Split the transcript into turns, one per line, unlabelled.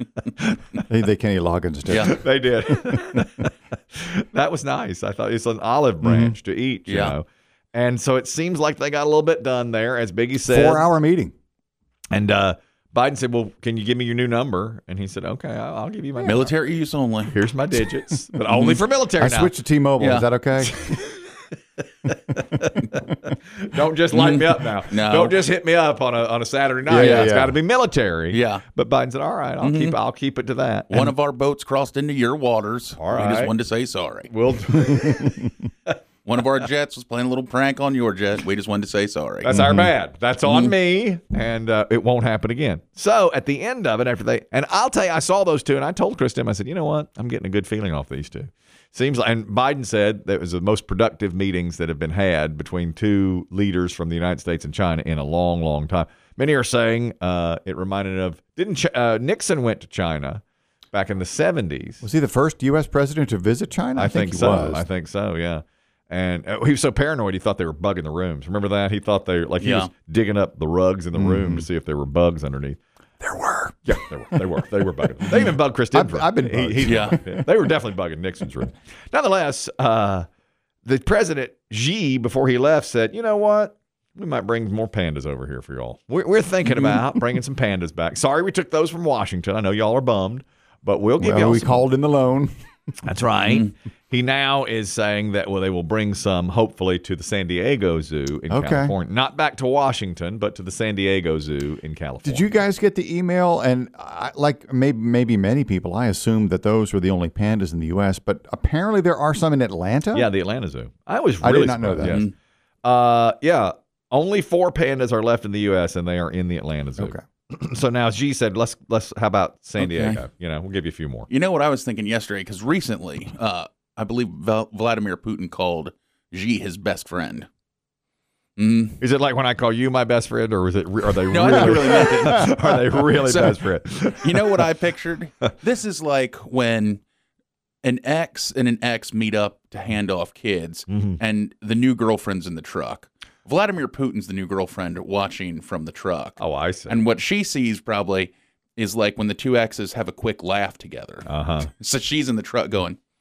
They, they Kenny Loggins did.
Yeah.
They did. that was nice. I thought it's an olive
Mm-hmm.
branch to each, you
Yeah.
know. And so it seems like they got a little bit done there, as Biggie said.
Four hour meeting.
And uh, Biden said, "Well, can you give me your new number?" And he said, "Okay, I'll, I'll give you my number.
Military use only.
Here's my digits, but only for military
Mm-hmm. I
now.
switched to T Mobile.
Yeah.
Is that okay?
Don't just light me up now.
No.
Don't just hit me up on a on a Saturday night.
Yeah, yeah,
It's
yeah.
got to be military."
Yeah.
But Biden said, "All right, I'll keep I'll keep it to that."
One of our boats crossed into your waters.
All
We just
right.
wanted to say sorry.
We'll,
One of our jets was playing a little prank on your jet. We just wanted to say sorry.
that's our bad. That's on me, and uh, it won't happen again. So at the end of it, after they and I'll tell you, I saw those two, and I told Chris Tim, I said, "You know what? I'm getting a good feeling off these two. Seems like." And Biden said that it was the most productive meetings that have been had between two leaders from the United States and China in a long, long time. Many are saying uh, it reminded of didn't Ch- uh, Nixon went to China back in the 70s.
Was he the first U.S. president to visit China?
I, think,
he
so.
was.
I think so. Yeah. And uh, he was so paranoid, he thought they were bugging the rooms. Remember that? He thought they like he
Yeah.
was digging up the rugs in the room to see if there were bugs underneath.
Mm-hmm. there were.
Yeah, they were. They were. They were bugging. They even bugged Christine.
I've- I've been bugged.
Yeah.
They were definitely bugging Nixon's room. Nonetheless, uh, the president Xi, before he left, said, "You know what? We might bring more pandas over here for y'all. We're, we're thinking
Mm-hmm.
about bringing some pandas back. Sorry, we took those from Washington. I know y'all are bummed, but we'll give
Well,
y'all
we
some
called in the loan.
that's right. Mm. he now is saying that well, they will bring some, hopefully, to the San Diego Zoo in
Okay.
California, not back to Washington, but to the San Diego Zoo in California.
Did you guys get the email? And I, like maybe maybe many people, I assumed that those were the only pandas in the U.S., but apparently there are some in Atlanta.
Yeah, the Atlanta Zoo. I was.
I
Really
did not know
surprised,
that.
yes. Uh, yeah. Only four pandas are left in the U.S. and they are in the Atlanta Zoo.
Okay.
so now G said, "Let's let's. How about San
Okay.
Diego? You know, we'll give you a few more."
You know what I was thinking yesterday? Because recently, uh, I believe Val- Vladimir Putin called Xi his best friend. Mm.
Is it like when I call you my best friend, or is it? Re- are they
No, I
really?
never really meant it.
are they really
So-
best friend?
You know what I pictured? This is like when an ex and an ex meet up to hand off kids,
Mm-hmm.
and the new girlfriend's in the truck. Vladimir Putin's the new girlfriend watching from the truck.
Oh, I see.
And what she sees probably is like when the two exes have a quick laugh together.
Uh huh.
So she's in the truck going,